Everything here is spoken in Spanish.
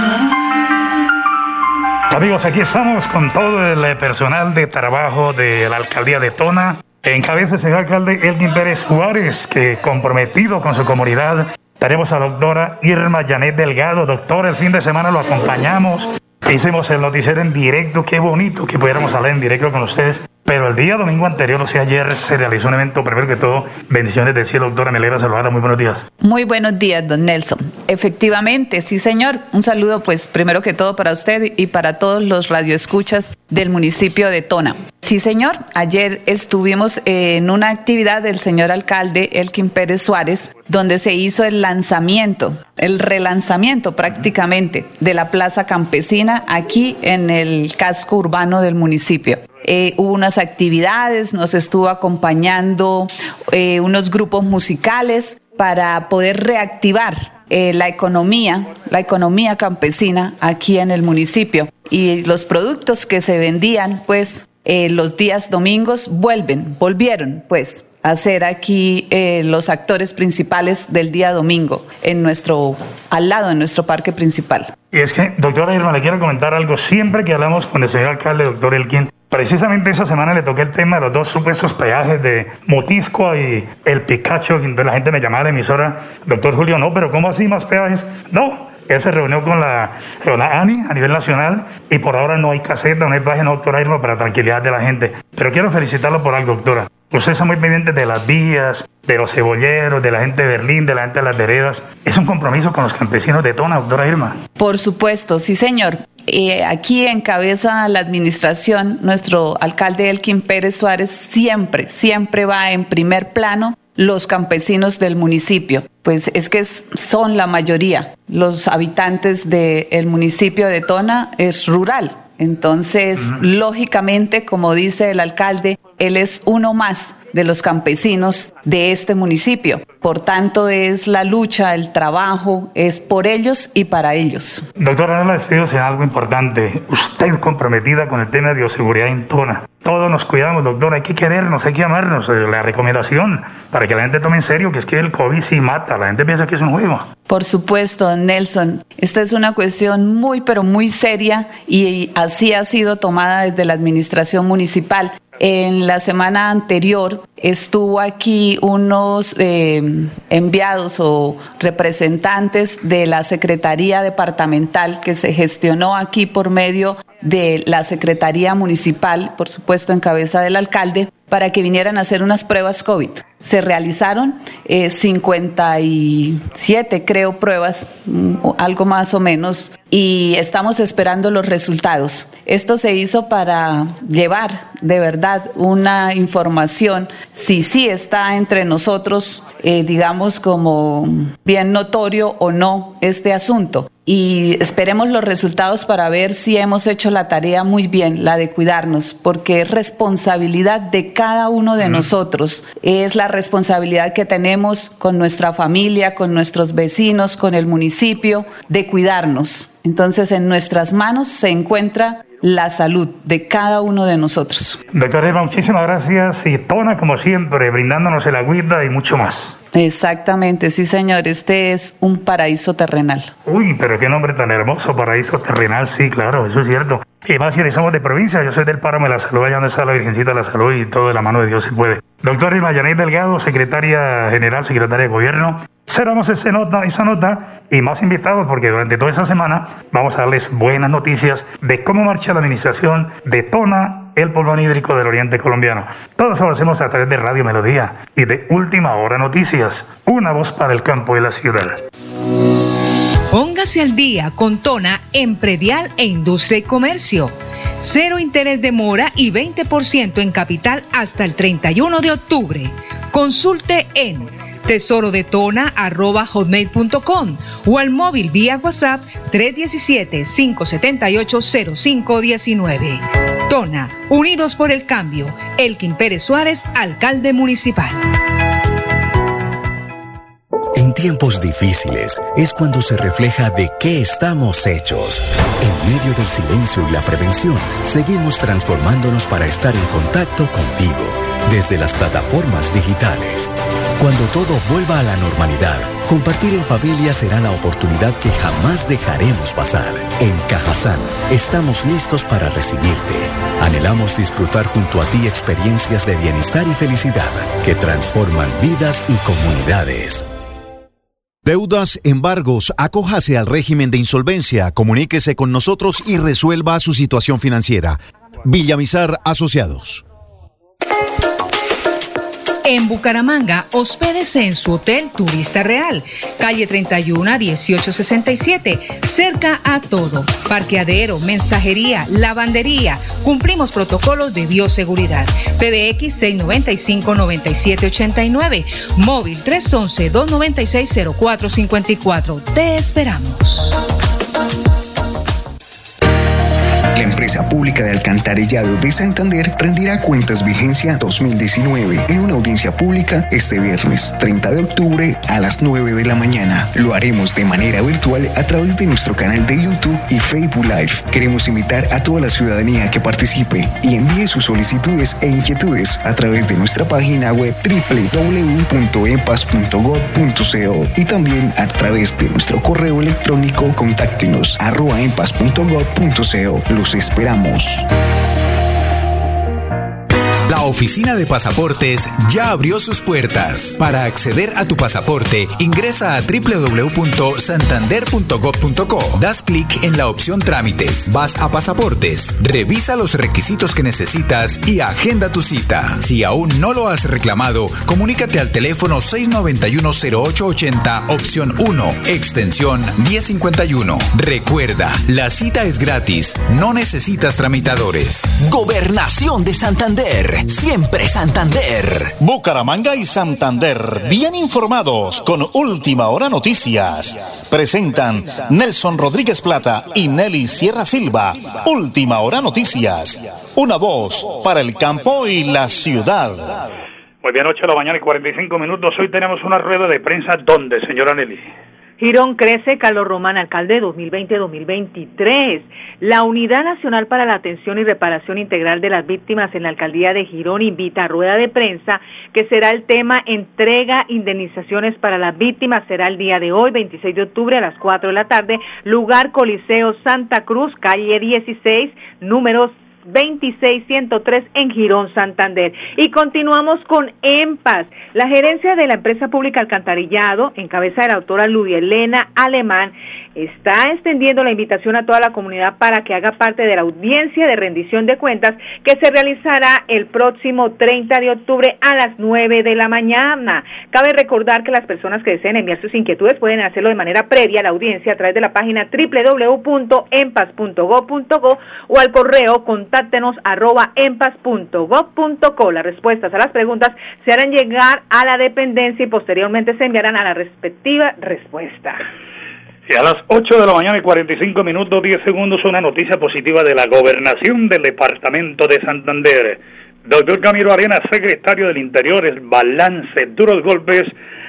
Amigos, aquí estamos con todo el personal de trabajo de la alcaldía de Tona. En cabeza el señor alcalde Elgin Pérez Juárez, que comprometido con su comunidad. Tenemos a doctora Irma Janet Delgado. Doctor, el fin de semana lo acompañamos. Hicimos el noticiero en directo. Qué bonito que pudiéramos hablar en directo con ustedes. Pero el día domingo anterior, o sea, ayer se realizó un evento, primero que todo, bendiciones del cielo, doctora, me alegra muy buenos días. Muy buenos días, don Nelson. Efectivamente, sí, señor. Un saludo, pues, primero que todo para usted y para todos los radioescuchas del municipio de Tona. Sí, señor. Ayer estuvimos en una actividad del señor alcalde Elkin Pérez Suárez, donde se hizo el lanzamiento, el relanzamiento prácticamente de la Plaza Campesina aquí en el casco urbano del municipio. Eh, hubo unas actividades, nos estuvo acompañando eh, unos grupos musicales para poder reactivar eh, la economía, la economía campesina aquí en el municipio. Y los productos que se vendían, pues, los días domingos vuelven, volvieron, pues, a ser aquí los actores principales del día domingo en nuestro, al lado de nuestro parque principal. Y es que, doctora Irma, le quiero comentar algo. Siempre que hablamos con el señor alcalde, doctor Elkin, Precisamente esa semana le toqué el tema de los dos supuestos peajes de Motisco y el Picacho. Entonces la gente me llamaba la emisora, doctor Julio, no, pero ¿cómo así más peajes? No, él se reunió con la, con ANI a nivel nacional y por ahora no hay caseta, no hay página, doctora Irma, para tranquilidad de la gente. Pero quiero felicitarlo por algo, doctora. Usted está muy pendiente de las vías, de los cebolleros, de la gente de Berlín, de la gente de las veredas. Es un compromiso con los campesinos de Tona, doctora Irma. Por supuesto, sí, señor. Eh, aquí encabeza la administración nuestro alcalde Elkin Pérez Suárez siempre, siempre va en primer plano los campesinos del municipio. Pues es que son la mayoría. Los habitantes del municipio de Tona es rural. Entonces, lógicamente, como dice el alcalde, él es uno más de los campesinos de este municipio. Por tanto, es la lucha, el trabajo, es por ellos y para ellos. Doctora, no la despido sin algo importante. Usted comprometida con el tema de bioseguridad en Tona. Todos nos cuidamos, doctora, hay que querernos, hay que amarnos. Eh, la recomendación para que la gente tome en serio que es que el COVID sí mata, la gente piensa que es un juego. Por supuesto, Nelson, esta es una cuestión muy, pero muy seria y así ha sido tomada desde la administración municipal. En la semana anterior estuvo aquí unos eh, enviados o representantes de la Secretaría Departamental que se gestionó aquí por medio de la Secretaría Municipal, por supuesto en cabeza del alcalde, para que vinieran a hacer unas pruebas COVID. Se realizaron 57, eh, creo, pruebas, mm, algo más o menos, y estamos esperando los resultados. Esto se hizo para llevar de verdad una información, si sí está entre nosotros, eh, digamos, como bien notorio o no este asunto y esperemos los resultados para ver si hemos hecho la tarea muy bien, la de cuidarnos, porque es responsabilidad de cada uno de nosotros, es la responsabilidad que tenemos con nuestra familia, con nuestros vecinos, con el municipio, de cuidarnos. Entonces en nuestras manos se encuentra la salud de cada uno de nosotros. Doctora Eva, muchísimas gracias y Tona, como siempre, brindándonos el agüita y mucho más. Exactamente, sí señor, este es un paraíso terrenal. Uy, pero qué nombre tan hermoso, paraíso terrenal, sí, claro, eso es cierto. Y más si somos de provincia, yo soy del Páramo de la Salud, allá donde está la Virgencita de la Salud y todo de la mano de Dios se puede. Doctora Irma Yanet Delgado, secretaria general, secretaria de gobierno, cerramos esa nota, esa nota y más invitados porque durante toda esa semana vamos a darles buenas noticias de cómo marcha la administración de Tona, el pulmón hídrico del oriente colombiano. Todo eso lo hacemos a través de Radio Melodía y de Última Hora Noticias, una voz para el campo y la ciudad. Póngase al día con Tona en predial e industria y comercio. Cero interés de mora y 20% en capital hasta el 31 de octubre. Consulte en tesorodetona.com o al móvil vía WhatsApp 317-578-0519. Tona, Unidos por el Cambio. Elkin Pérez Suárez, alcalde municipal. Tiempos difíciles es cuando se refleja de qué estamos hechos. En medio del silencio y la prevención, seguimos transformándonos para estar en contacto contigo desde las plataformas digitales. Cuando todo vuelva a la normalidad, compartir en familia será la oportunidad que jamás dejaremos pasar. En Cajazán estamos listos para recibirte. Anhelamos disfrutar junto a ti experiencias de bienestar y felicidad que transforman vidas y comunidades. Deudas, embargos, acójase al régimen de insolvencia, comuníquese con nosotros y resuelva su situación financiera. Villamizar Asociados. En Bucaramanga, hospédese en su hotel Turista Real, calle 31 1867, cerca a todo. Parqueadero, mensajería, lavandería. Cumplimos protocolos de bioseguridad. PBX 695 9789, móvil 311 296 0454. Te esperamos. La empresa pública de alcantarillado de Santander rendirá cuentas vigencia 2019 en una audiencia pública este viernes 30 de octubre a las 9 de la mañana. Lo haremos de manera virtual a través de nuestro canal de YouTube y Facebook Live. Queremos invitar a toda la ciudadanía que participe y envíe sus solicitudes e inquietudes a través de nuestra página web www.empas.gov.co y también a través de nuestro correo electrónico contáctenos arroba. Los esperamos. La oficina de pasaportes ya abrió sus puertas. Para acceder a tu pasaporte, ingresa a www.santander.gov.co. Das clic en la opción Trámites. Vas a Pasaportes. Revisa los requisitos que necesitas y agenda tu cita. Si aún no lo has reclamado, comunícate al teléfono 691-0880, opción 1, extensión 1051. Recuerda, la cita es gratis. No necesitas tramitadores. Gobernación de Santander. Siempre Santander. Bucaramanga y Santander, bien informados con Última Hora Noticias. Presentan Nelson Rodríguez Plata y Nelly Sierra Silva. Última Hora Noticias. Una voz para el campo y la ciudad. Muy bien, 8 de la mañana y 45 minutos. Hoy tenemos una rueda de prensa. ¿Dónde, señora Nelly? Girón crece, Carlos Román, alcalde 2020-2023. La Unidad Nacional para la Atención y Reparación Integral de las Víctimas en la alcaldía de Girón invita a rueda de prensa que será el tema entrega indemnizaciones para las víctimas. Será el día de hoy, 26 de octubre a las 4 de la tarde, lugar Coliseo Santa Cruz, calle 16, números 26103 en Girón, Santander. Y continuamos con EMPAS. La gerencia de la empresa pública Alcantarillado, en cabeza de la autora Ludia Elena Alemán, está extendiendo la invitación a toda la comunidad para que haga parte de la audiencia de rendición de cuentas que se realizará el próximo 30 de octubre a las 9 de la mañana. Cabe recordar que las personas que deseen enviar sus inquietudes pueden hacerlo de manera previa a la audiencia a través de la página www.empas.gov.go o al correo contáctenos arroba. Las respuestas a las preguntas se harán llegar a la dependencia y posteriormente se enviarán a la respectiva respuesta. Y a las 8 de la mañana y 45 minutos 10 segundos una noticia positiva de la gobernación del departamento de Santander. Doctor Camilo Arena, secretario del Interior, el balance, duros golpes